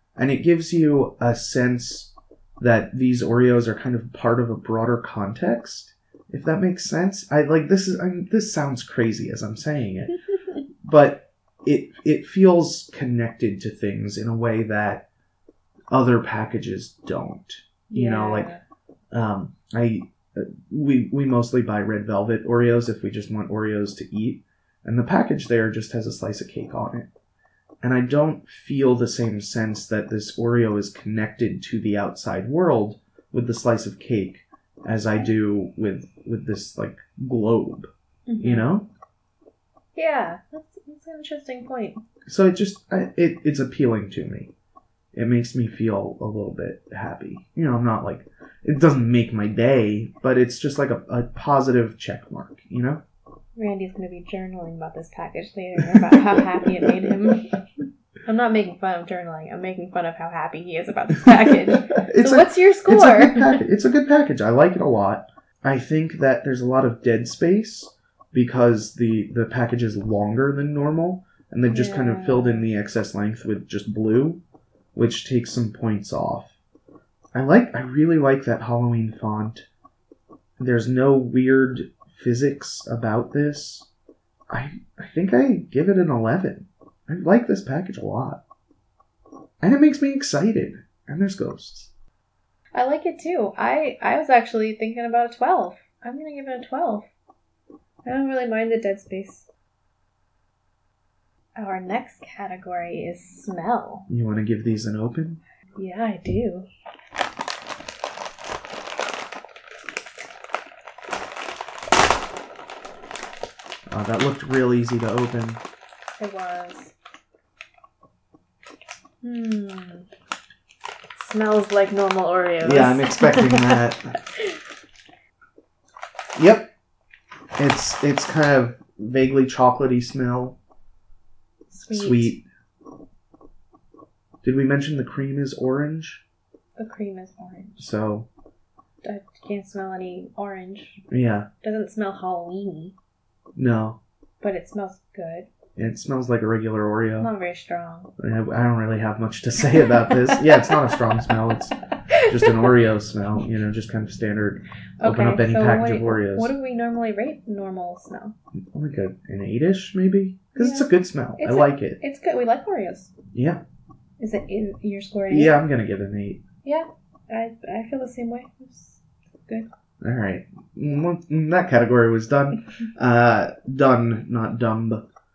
and it gives you a sense that these Oreos are kind of part of a broader context. If that makes sense, I like this is I mean, this sounds crazy as I'm saying it, but it it feels connected to things in a way that other packages don't. You know, like, Yeah. Um, I uh, we we mostly buy red velvet Oreos if we just want Oreos to eat, and the package there just has a slice of cake on it. And I don't feel the same sense that this Oreo is connected to the outside world with the slice of cake as I do with with this like globe, you Mhm. know. Yeah, that's, that's an interesting point. So it just I, it it's appealing to me. It makes me feel a little bit happy. You know, I'm not like it doesn't make my day, but it's just like a, a positive check mark. You know. Randy's gonna be journaling about this package later about how happy it made him. I'm not making fun of journaling. I'm making fun of how happy he is about this package. it's, so a, what's your it's a good score? package. It's a good package. I like it a lot. I think that there's a lot of dead space because the the package is longer than normal, and they've just kind of Yeah. filled in the excess length with just blue, which takes some points off. I like. I really like that Halloween font. There's no weird physics about this. I I think I give it an eleven. I like this package a lot, and it makes me excited. And there's ghosts. I like it too. I I was actually thinking about a 12. I'm gonna give it a 12. I don't really mind the dead space. Oh, Our next category is smell. You want to give these an open? Yeah, I do. Uh, that looked real easy to open. It was. Hmm. Smells like normal Oreos. Yeah, I'm expecting that. Yep. It's it's kind of vaguely chocolatey smell. sweet. Sweet. Did we mention the cream is orange? The cream is orange. So I can't smell any orange. yeah, Doesn't smell Halloweeny, no. It but it smells good. smells like a regular Oreo. Not very strong. I I don't really have much to say about this. yeah, it's not a strong smell. It's just an Oreo smell. You know, just kind of standard. Open up any what, package do- of Oreos. what do we normally rate normal smell? like a, an eight-ish maybe because it's a Yeah. good smell. It's I a- like it. It's good. We like Oreos. Yeah, Is it in your score? in? yeah. I'm gonna give it an eight. Yeah. I, I feel the same way. It's good. All right, Mm, well, mm, that category was done. Uh, done, not dumb.